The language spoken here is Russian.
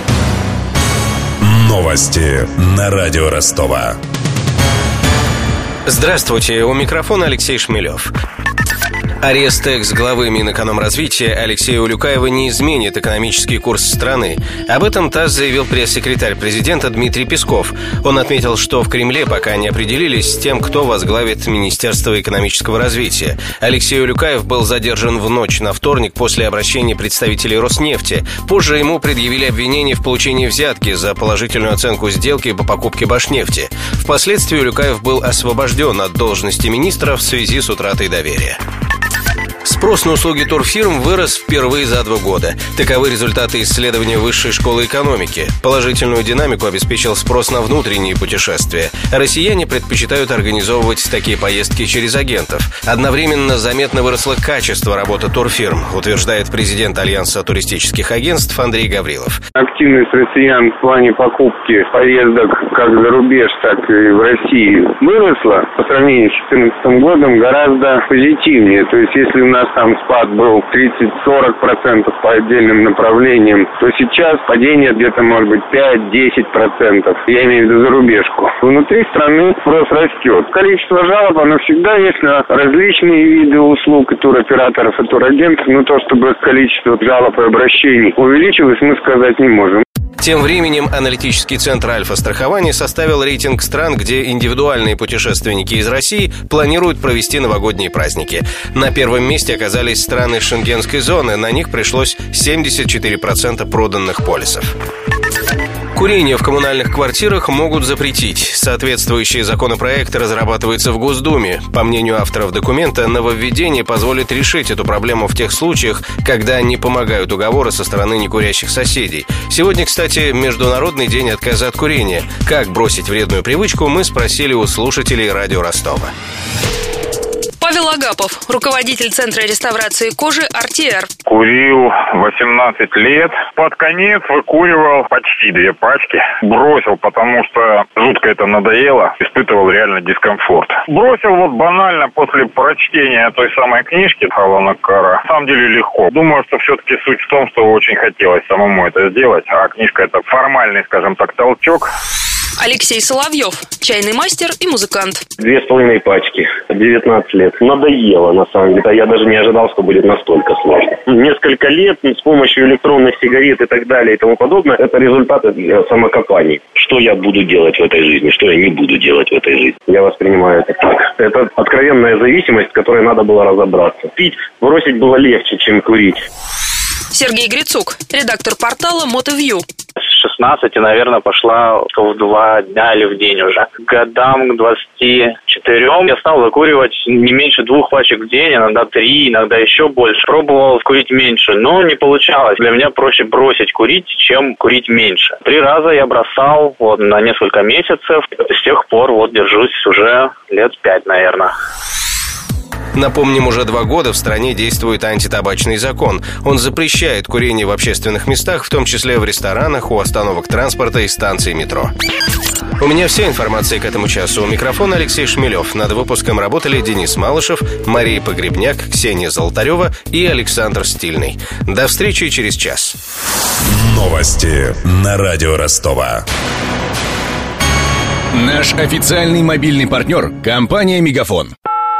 Новости на радио Ростова. Здравствуйте, у микрофона Алексей Шмелев. Арест экс-главы Минэкономразвития Алексея Улюкаева не изменит экономический курс страны. Об этом ТАСС заявил пресс-секретарь президента Дмитрий Песков. Он отметил, что в Кремле пока не определились с тем, кто возглавит Министерство экономического развития. Алексей Улюкаев был задержан в ночь на вторник после обращения представителей Роснефти. Позже ему предъявили обвинение в получении взятки за положительную оценку сделки по покупке Башнефти. Впоследствии Улюкаев был освобожден от должности министра в связи с утратой доверия. Спрос на услуги турфирм вырос впервые за два года. Таковы результаты исследования Высшей школы экономики. Положительную динамику обеспечил спрос на внутренние путешествия. Россияне предпочитают организовывать такие поездки через агентов. Одновременно заметно выросло качество работы турфирм, утверждает президент Альянса туристических агентств Андрей Гаврилов. Активность россиян в плане покупки поездок как за рубеж, так и в России выросла по сравнению с 2014 годом гораздо позитивнее. То есть если у нас там спад был 30-40% по отдельным направлениям, то сейчас падение где-то может быть 5-10%. Я имею в виду зарубежку. Внутри страны спрос растет. Количество жалоб, оно всегда есть на различные виды услуг и туроператоров, и турагентов, но то, чтобы количество жалоб и обращений увеличилось, мы сказать не можем. Тем временем аналитический центр Альфа-страхования составил рейтинг стран, где индивидуальные путешественники из России планируют провести новогодние праздники. На первом месте оказались страны шенгенской зоны, на них пришлось 74% проданных полисов. Курение в коммунальных квартирах могут запретить. Соответствующие законопроекты разрабатываются в Госдуме. По мнению авторов документа, нововведение позволит решить эту проблему в тех случаях, когда не помогают уговоры со стороны некурящих соседей. Сегодня, кстати, Международный день отказа от курения. Как бросить вредную привычку, мы спросили у слушателей радио Ростова. Павел Агапов, руководитель Центра реставрации кожи «Артиэр». Курил 18 лет. Под конец выкуривал почти две пачки. Бросил, потому что жутко это надоело. Испытывал реально дискомфорт. Бросил вот банально после прочтения той самой книжки Алана Кара. На самом деле легко. Думаю, что все-таки суть в том, что очень хотелось самому это сделать. А книжка это формальный, скажем так, толчок. Алексей Соловьев, чайный мастер и музыкант. Две с половиной пачки, 19 лет. Надоело, на самом деле. Я даже не ожидал, что будет настолько сложно. Несколько лет с помощью электронных сигарет и так далее и тому подобное, это результаты самокопаний. Что я буду делать в этой жизни, что я не буду делать в этой жизни. Я воспринимаю это так. Это откровенная зависимость, которой надо было разобраться. Пить, бросить было легче, чем курить. Сергей Грицук, редактор портала «Мотовью». 16, и, наверное, пошла в два дня или в день уже. К годам к 24 я стал закуривать не меньше двух пачек в день, иногда три, иногда еще больше. Пробовал курить меньше, но не получалось. Для меня проще бросить курить, чем курить меньше. Три раза я бросал вот, на несколько месяцев. С тех пор вот держусь уже лет пять, наверное. Напомним, уже два года в стране действует антитабачный закон. Он запрещает курение в общественных местах, в том числе в ресторанах, у остановок транспорта и станций метро. У меня вся информация к этому часу. У микрофона Алексей Шмелев. Над выпуском работали Денис Малышев, Мария Погребняк, Ксения Золотарева и Александр Стильный. До встречи через час. Новости на радио Ростова. Наш официальный мобильный партнер – компания «Мегафон».